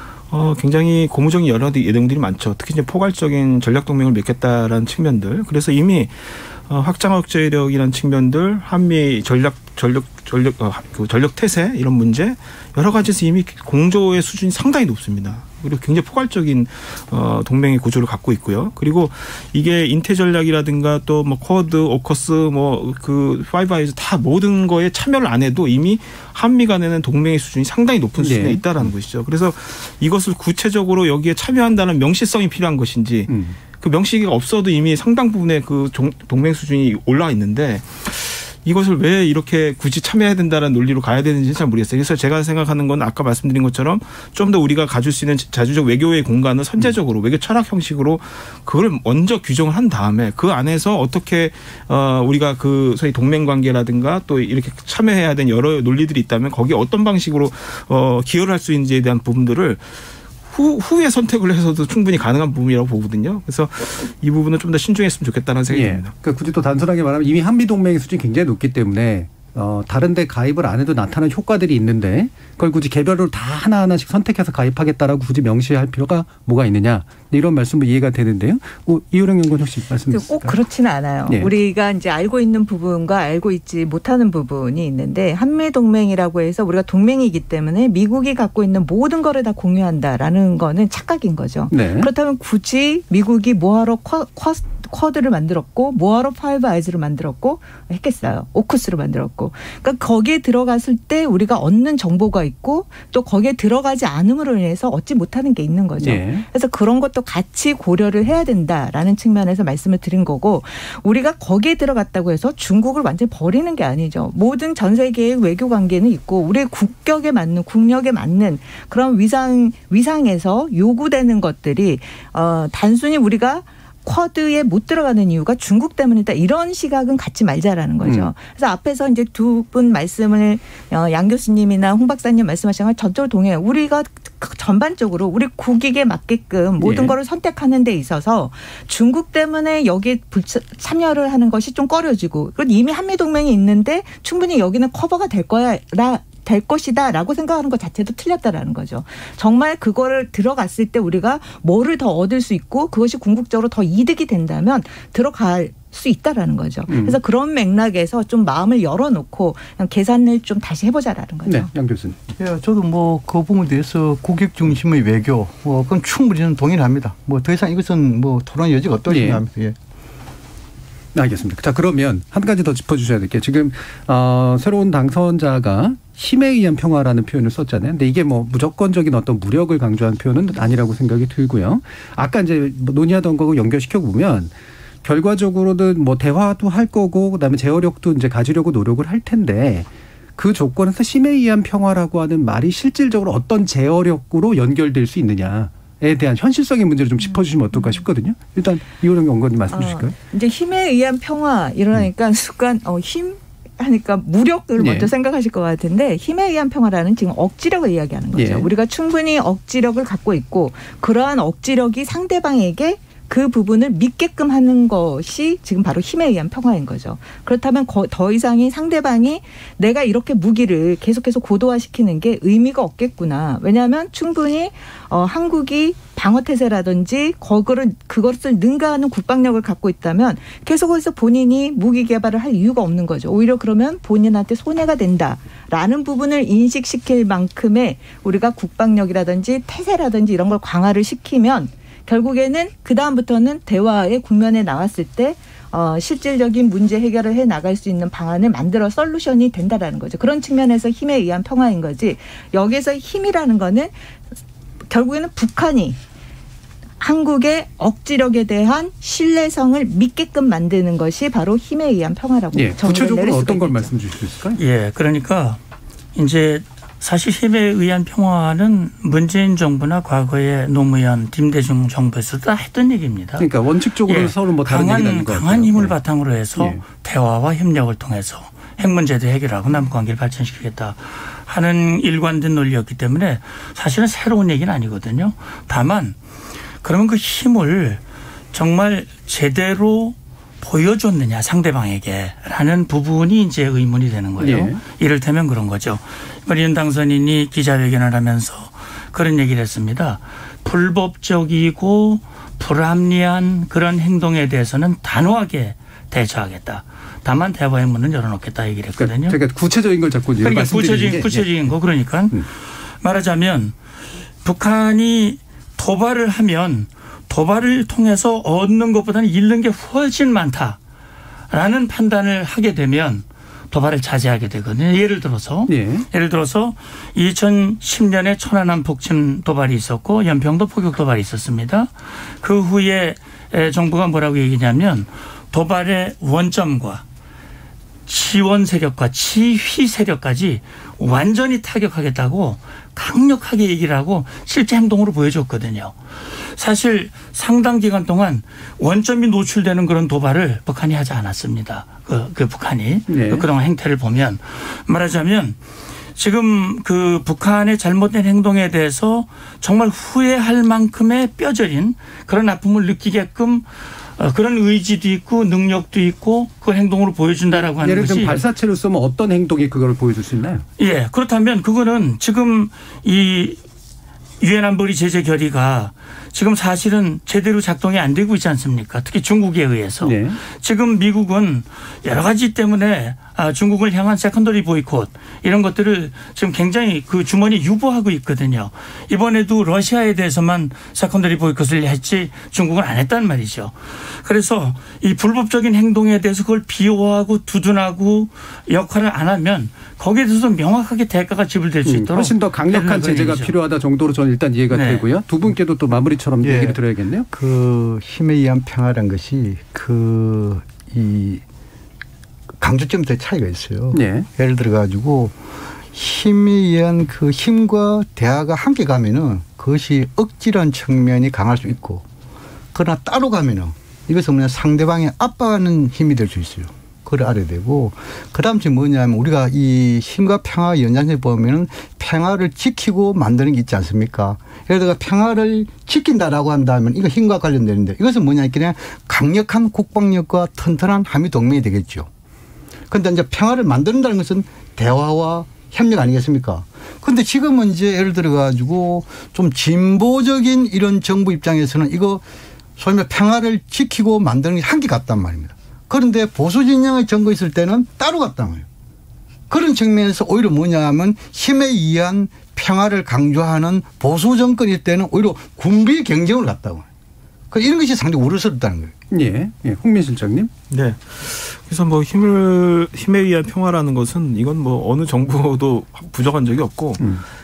어 굉장히 고무적인 여러 내용들이 많죠. 특히 이제 포괄적인 전략 동맹을 맺겠다라는 측면들. 그래서 이미 어, 확장 억제력이라는 측면들, 한미 전략 전력 전력 어, 그 전력 태세 이런 문제 여러 가지에서 이미 공조의 수준이 상당히 높습니다. 그리고 굉장히 포괄적인 어, 동맹의 구조를 갖고 있고요. 그리고 이게 인태 전략이라든가 또 뭐 쿼드, 오커스, 뭐그 파이브 아이즈 다 모든 거에 참여를 안 해도 이미 한미 간에는 동맹의 수준이 상당히 높은 수준에 네. 있다라는 것이죠. 그래서 이것을 구체적으로 여기에 참여한다는 명시성이 필요한 것인지 그 명시가 없어도 이미 상당 부분의 그 종- 동맹 수준이 올라와 있는데 이것을 왜 이렇게 굳이 참여해야 된다는 논리로 가야 되는지 잘 모르겠어요. 그래서 제가 생각하는 건 아까 말씀드린 것처럼 좀 더 우리가 가질 수 있는 자주적 외교의 공간을 선제적으로 외교 철학 형식으로 그걸 먼저 규정을 한 다음에 그 안에서 어떻게 어 우리가 그 소위 동맹 관계라든가 또 이렇게 참여해야 되는 여러 논리들이 있다면 거기에 어떤 방식으로 어 기여를 할 수 있는지에 대한 부분들을 후, 후에 선택을 해서도 충분히 가능한 부분이라고 보거든요. 그래서 이 부분은 좀 더 신중했으면 좋겠다는 생각이 예. 그러니까 굳이 또 단순하게 말하면 이미 한미 동맹의 수준이 굉장히 높기 때문에 어, 다른 데 가입을 안 해도 나타나는 효과들이 있는데 그걸 굳이 개별로 다 하나하나씩 선택해서 가입하겠다라고 굳이 명시할 필요가 뭐가 있느냐 이런 말씀도 이해가 되는데요. 어, 이효령 연구원 혹시 말씀 꼭 있을까요? 그렇지는 않아요. 예. 우리가 이제 알고 있는 부분과 알고 있지 못하는 부분이 있는데 한미 동맹이라고 해서 우리가 동맹이기 때문에 미국이 갖고 있는 모든 거를 다 공유한다라는 거는 착각인 거죠. 네. 그렇다면 굳이 미국이 뭐하러 쿼, 쿼, 쿼드를 만들었고 뭐하러 파이브 아이즈를 만들었고 했겠어요. 오쿠스를 만들었고. 그러니까 거기에 들어갔을 때 우리가 얻는 정보가 있고 또 거기에 들어가지 않음으로 인해서 얻지 못하는 게 있는 거죠. 예. 그래서 그런 것도 같이 고려를 해야 된다라는 측면에서 말씀을 드린 거고 우리가 거기에 들어갔다고 해서 중국을 완전히 버리는 게 아니죠. 모든 전 세계의 외교 관계는 있고 우리의 국격에 맞는 국력에 맞는 그런 위상 위상에서 요구되는 것들이 어 단순히 우리가 쿼드에 못 들어가는 이유가 중국 때문이다. 이런 시각은 갖지 말자라는 거죠. 음. 그래서 앞에서 이제 두 분 말씀을 어, 양 교수님이나 홍 박사님 말씀하신 걸 전적으로 동의해요. 우리가 그 전반적으로 우리 국익에 맞게끔 모든 예. 거를 선택하는 데 있어서 중국 때문에 여기에 불- 참여를 하는 것이 좀 꺼려지고 그리고 이미 한미 동맹이 있는데 충분히 여기는 커버가 될 거야 라 될 것이다 라고 생각하는 것 자체도 틀렸다라는 거죠. 정말 그거를 들어갔을 때 우리가 뭐를 더 얻을 수 있고 그것이 궁극적으로 더 이득이 된다면 들어갈 수 있다라는 거죠. 음. 그래서 그런 맥락에서 좀 마음을 열어놓고 그냥 계산을 좀 다시 해보자라는 거죠. 네, 양 교수님. 예, 저도 뭐 그 부분에 대해서 고객 중심의 외교, 뭐 그건 충분히 저는 동의합니다. 뭐 더 이상 이것은 뭐 토론 여지가 없다고 예. 예. 네, 알겠습니다. 자 그러면 한 가지 더 짚어주셔야 될 게 지금 어, 새로운 당선자가 힘에 의한 평화라는 표현을 썼잖아요. 근데 이게 뭐 무조건적인 어떤 무력을 강조한 표현은 아니라고 생각이 들고요. 아까 이제 뭐 논의하던 거고 연결시켜 보면 결과적으로는 뭐 대화도 할 거고 그다음에 제어력도 이제 가지려고 노력을 할 텐데 그 조건에서 힘에 의한 평화라고 하는 말이 실질적으로 어떤 제어력으로 연결될 수 있느냐. 에 대한 현실성의 문제를 좀 짚어주시면 어떨까 싶거든요. 일단 이호령 연구원님 말씀 주실까요? 어, 이제 힘에 의한 평화 이러니까 순간 어, 힘 하니까 무력을 예. 먼저 생각하실 것 같은데 힘에 의한 평화라는 지금 억지력을 이야기하는 거죠. 예. 우리가 충분히 억지력을 갖고 있고 그러한 억지력이 상대방에게 그 부분을 믿게끔 하는 것이 지금 바로 힘에 의한 평화인 거죠. 그렇다면 거- 더 이상이 상대방이 내가 이렇게 무기를 계속해서 고도화시키는 게 의미가 없겠구나. 왜냐하면 충분히 어, 한국이 방어 태세라든지 거그를 그것을 능가하는 국방력을 갖고 있다면 계속해서 본인이 무기 개발을 할 이유가 없는 거죠. 오히려 그러면 본인한테 손해가 된다라는 부분을 인식시킬 만큼의 우리가 국방력이라든지 태세라든지 이런 걸 강화를 시키면 결국에는 그 다음부터는 대화의 국면에 나왔을 때 어, 실질적인 문제 해결을 해 나갈 수 있는 방안을 만들어 솔루션이 된다라는 거죠. 그런 측면에서 힘에 의한 평화인 거지. 여기서 힘이라는 거는 결국에는 북한이 한국의 억지력에 대한 신뢰성을 믿게끔 만드는 것이 바로 힘에 의한 평화라고 예, 구체적으로 내릴 수가 어떤 걸 있겠죠. 말씀 주실 수 있을까요? 예, 그러니까 이제 사실 힘에 의한 평화는 문재인 정부나 과거에 노무현, 김대중 정부에서 다 했던 얘기입니다. 그러니까 원칙적으로 서로 뭐 다른 강한, 강한. 힘을 네. 바탕으로 해서 예. 대화와 협력을 통해서 핵 문제도 해결하고 남북 관계를 발전시키겠다 하는 일관된 논리였기 때문에 사실은 새로운 얘기는 아니거든요. 다만 그러면 그 힘을 정말 제대로 보여줬느냐 상대방에게라는 부분이 이제 의문이 되는 거예요. 예. 이를테면 그런 거죠. 이번 당선인이 기자회견을 하면서 그런 얘기를 했습니다. 불법적이고 불합리한 그런 행동에 대해서는 단호하게 대처하겠다. 다만 대화의 문은 열어놓겠다 얘기를 했거든요. 그러니까 구체적인 걸 자꾸 그러니까 구체적인 게, 음. 구체적인 거 그러니까 말하자면 북한이 도발을 하면 도발을 통해서 얻는 것보다는 잃는 게 훨씬 많다라는 판단을 하게 되면 도발을 자제하게 되거든요. 예를 들어서 예. 예를 들어서 2010년에 천안함 폭침 도발이 있었고 연평도 포격 도발이 있었습니다. 그 후에 에, 정부가 뭐라고 얘기냐면 도발의 원점과 지원 세력과 지휘 세력까지 완전히 타격하겠다고 강력하게 얘기를 하고 실제 행동으로 보여줬거든요. 사실 상당 기간 동안 원점이 노출되는 그런 도발을 북한이 하지 않았습니다. 그, 그 북한이 네. 그동안 행태를 보면 말하자면 지금 그 북한의 잘못된 행동에 대해서 정말 후회할 만큼의 뼈저린 그런 아픔을 느끼게끔 어, 그런 의지도 있고 능력도 있고 그 행동으로 보여준다라고 하는 예를 것이 예를 들면 발사체를 쏘면 어떤 행동이 그걸 보여줄 수 있나요? 예 그렇다면 그거는 지금 이 유엔 안보리 제재 결의가 지금 사실은 제대로 작동이 안 되고 있지 않습니까? 특히 중국에 의해서. 네. 지금 미국은 여러 가지 때문에 아, 중국을 향한 세컨더리 보이콧 이런 것들을 지금 굉장히 그 주머니 유보하고 있거든요. 이번에도 러시아에 대해서만 세컨더리 보이콧을 했지 중국은 안 했단 말이죠. 그래서 이 불법적인 행동에 대해서 그걸 비호하고 두둔하고 역할을 안 하면 거기에 대해서 명확하게 대가가 지불될 수 음, 있도록 훨씬 더 강력한 제재가 필요하다 정도로 저는 일단 이해가 네. 되고요. 두 분께도 또 마무리 처럼 예. 얘기를 들어야겠네요. 그 힘에 의한 평화란 것이 그 이 강조점에 차이가 있어요. 네. 예를 들어 가지고 힘에 의한 그 힘과 대화가 함께 가면은 그것이 억지란 측면이 강할 수 있고 그러나 따로 가면은 이것은 뭐냐 상대방의 압박하는 힘이 될 수 있어요. 그걸 알아야 되고 그다음 지 뭐냐면 우리가 이 힘과 평화 연장에 보면은 평화를 지키고 만드는 게 있지 않습니까? 예를 들어 평화를 지킨다라고 한다면 이거 힘과 관련되는데 이것은 뭐냐 그냥 강력한 국방력과 튼튼한 한미 동맹이 되겠죠. 그런데 이제 평화를 만든다는 것은 대화와 협력 아니겠습니까? 근데 지금은 이제 예를 들어 가지고 좀 진보적인 이런 정부 입장에서는 이거 소위 말 평화를 지키고 만드는 게 한계 같단 말입니다. 그런데 보수 진영의 정부 있을 때는 따로 갔단 말이에요. 그런 측면에서 오히려 뭐냐 하면 힘에 의한 평화를 강조하는 보수 정권일 때는 오히려 군비 경쟁을 갔다고. 그 이런 것이 상당히 우려스럽다는 거예요. 예. 예. 홍민 실장님. 네. 그래서 뭐 힘을 힘에 의한 평화라는 것은 이건 뭐 어느 정부도 부정한 적이 없고 음.